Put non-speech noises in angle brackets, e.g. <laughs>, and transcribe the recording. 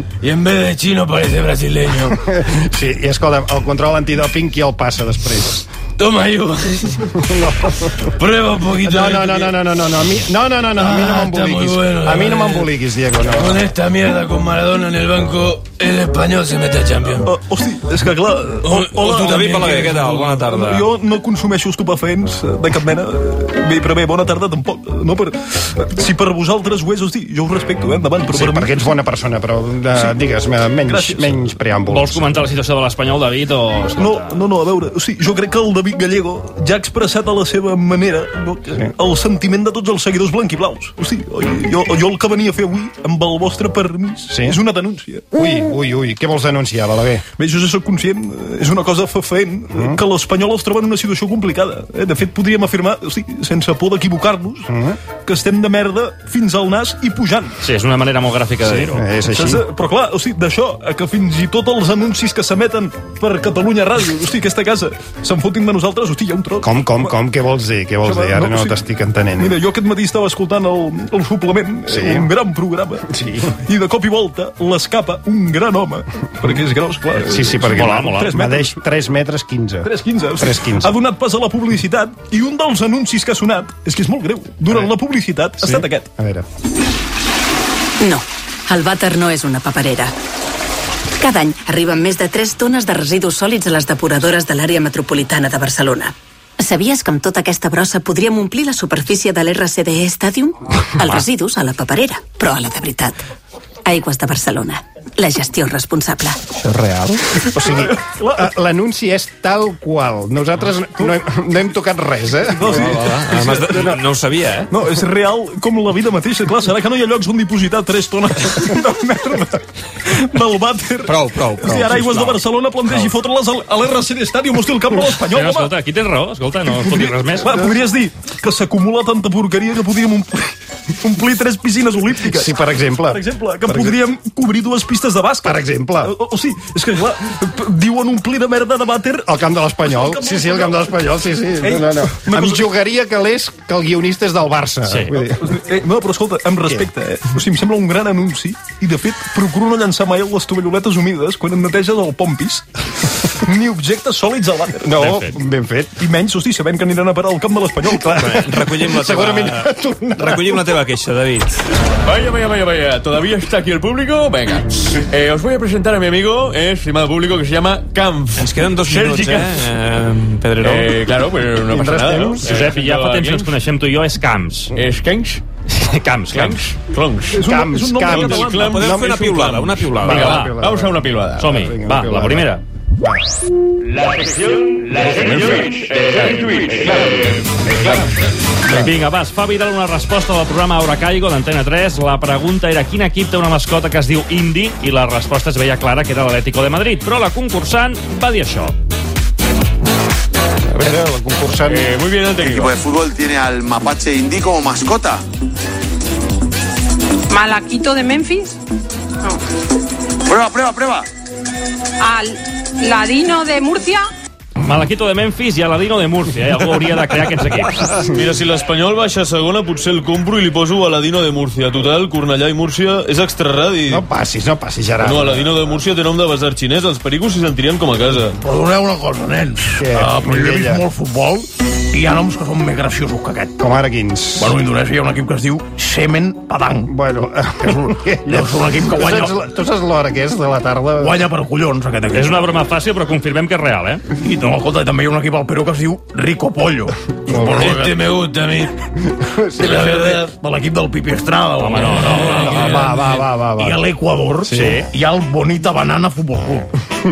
y en vez de chino <laughs> parece brasileño. Sí, i escolta, el control antidoping qui el passa després? <laughs> Toma, ayuda. Prueba un poquito. No, no, no, no, no, no, no, no, a mi, no, no, no, no, a mi no Ah, está muy m'emboliquis. bueno, a mi no eh. m'emboliquis, Diego, no. Con esta mierda con Maradona en el banco, el español se mete a Champions. Oh, Oh, Hosti, és que clar... O- o tu també, Balaguer, què tal? Bona tarda. Jo no consumeixo estupefents eh, de cap mena. Eh, Bé, però bé, bona tarda tampoc. eh, No per... eh, Si per vosaltres ho és, hosti, jo ho respecto, eh, endavant, però Sí, per mi... perquè ets bona persona, però de, sí. digues, me- menys, Gràcies. menys preàmbuls. Vols comentar la situació de l'Espanyol, David, o... No, no, no, a veure, o sigui, jo crec que el David Gallego ja ha expressat a la seva manera no, que- el sentiment de tots els seguidors blanquiblaus. O sigui, jo, jo el que venia a fer avui, amb el vostre permís, Sí? és una denúncia. Ui, ui, ui, què vols denunciar, Balaguer? Bé, jo ja sóc conscient, eh, és una cosa fafent, mm. que l'Espanyol es troba en una situació complicada. Eh? De fet, podríem afirmar, o sigui, sense por d'equivocar-nos, mm. que estem de merda fins al nas i pujant. Sí, és una manera molt gràfica de dir-ho. Saps, eh? Però clar, o sigui, d'això, a que fins i tot els anuncis que s'emeten per Catalunya Ràdio, hosti, aquesta casa, se'n fotin de nosaltres, hosti, hi ha un tros. Com, com, com, què vols dir, què vols Això va, dir? Ara no, no sí. t'estic entenent. Mira, jo aquest matí estava escoltant el, el suplement, Sí. sí. un gran programa, sí. i de cop i volta l'escapa un gran home, perquè és gros, clar. Sí, sí, perquè Mola, mola. Tres metres. medeix 3 metres 15. 3.15. 3.15. Ha donat pas a la publicitat i un dels anuncis que ha sonat, és que és molt greu, durant la publicitat ha estat aquest. A veure. No, el vàter no és una paperera. Cada any arriben més de 3 tones de residus sòlids a les depuradores de l'àrea metropolitana de Barcelona. Sabies que amb tota aquesta brossa podríem omplir la superfície de l'RCDE E Stadium? Els residus a la paperera, però a la de veritat. Aigües de Barcelona. La gestió responsable. Això és real? O sigui, eh, l'anunci és tal qual. Nosaltres Ah, no hem, no hem tocat res, eh? No, sí. Además, no, no ho sabia, eh? No, és real com la vida mateixa. Clar, serà que no hi ha llocs on dipositar 3 tones <laughs> de merda del vàter. Prou, prou, prou, Hosti, ara Aigües sisplau. de Barcelona plantegi fotre-les al- a l'RCD Stadium. Hosti, el camp de Sí, l'Espanyol, no, home. escolta, aquí tens raó, escolta, no fotis res més. Clar, podries dir que s'acumula tanta porqueria que podríem omplir, omplir tres piscines olímpiques. Sí, per exemple. Per exemple, que Per podríem cobrir dues pistes de bàsquet. Per exemple. O, o sigui, és que clar, p- diuen omplir de merda de vàter... El camp de l'Espanyol. Sí, sí, el camp de l'Espanyol, sí, sí. Ei, No, no, no. una Em cosa- jugaria que l'és que el guionista és del Barça. Sí. Vull dir. Eh, no, però escolta, amb respecte, eh? O sigui, em sembla un gran anunci i, de fet, procuro no llançar mai les tovalloletes humides quan em neteges el pompis <laughs> ni objectes sòlids al vàter. No, Ben fet. ben fet. I menys, hosti, sabent que aniran a parar al camp de l'Espanyol, clar. Bé, recollim la teva- Segurament Recollim la teva queixa, David. Vaya, vaya, vaya, vaya. ¿Todavía está aquí el público? Venga. Eh, os voy a presentar a mi amigo, eh, estimado público, que se llama Kampf. Nos quedan dos minutos, eh, eh, Pedrerol. Eh, claro, pues no pasa Tindràs nada, ¿no? Eh, temps? Josep, ja fa temps que ens coneixem tu i jo, és Camps. És Camps? Camps, Camps. Cloncs. És un- Camps, és un nom de camps, català. clams. Podem fer una És un piulada, clam. una piulada. Vinga, Va, va, piulada. vamos a una piulada. Som-hi, Vinga, va, una piulada. la primera. La Vinga, va, es fa viral una resposta del programa Aura Caigo d'Antena 3. La pregunta era quin equip té una mascota que es diu Indi i la resposta es veia clara que era l'Atlético de Madrid, però la concursant va dir això. A ver, la concursant... Eh, muy bien, el técnico. equipo de fútbol tiene al mapache indí como mascota. Malaquito de Memphis, Prueba, prueba, prueba. al Ladino de Murcia. Malaquito de Memphis i Aladino de Murcia. Eh? Algú hauria de crear aquests equips. Mira, si l'Espanyol baixa a segona, potser el compro i li poso a Ladino de Múrcia. Total, Cornellà i Múrcia és extraradi. No passis, no passis, Gerard. No, Aladino de Múrcia té nom de basar xinès. Els pericos s'hi sentirien com a casa. Perdoneu una cosa, nens. Què, Ah, però jo he Mireia? vist molt futbol i hi ha noms que són més graciosos que aquest. Com ara quins? Bueno, a Indonèsia hi ha un equip que es diu Semen Padang. Bueno... Que <laughs> és un, és un equip que guanya... Tu saps, tu saps l'hora que és de la tarda? Guanya per collons, aquest equip. És una broma fàcil, però confirmem que és real, eh? I no, escolta, també hi ha un equip al Perú que es diu Rico Pollo. Este me gusta a mí. Sí, la verdad. De l'equip del Pipi Estrada. Home, no, no, no, Va, va, va, va, va. I a l'Equador Sí. sí. hi ha el Bonita Banana Futbol Club.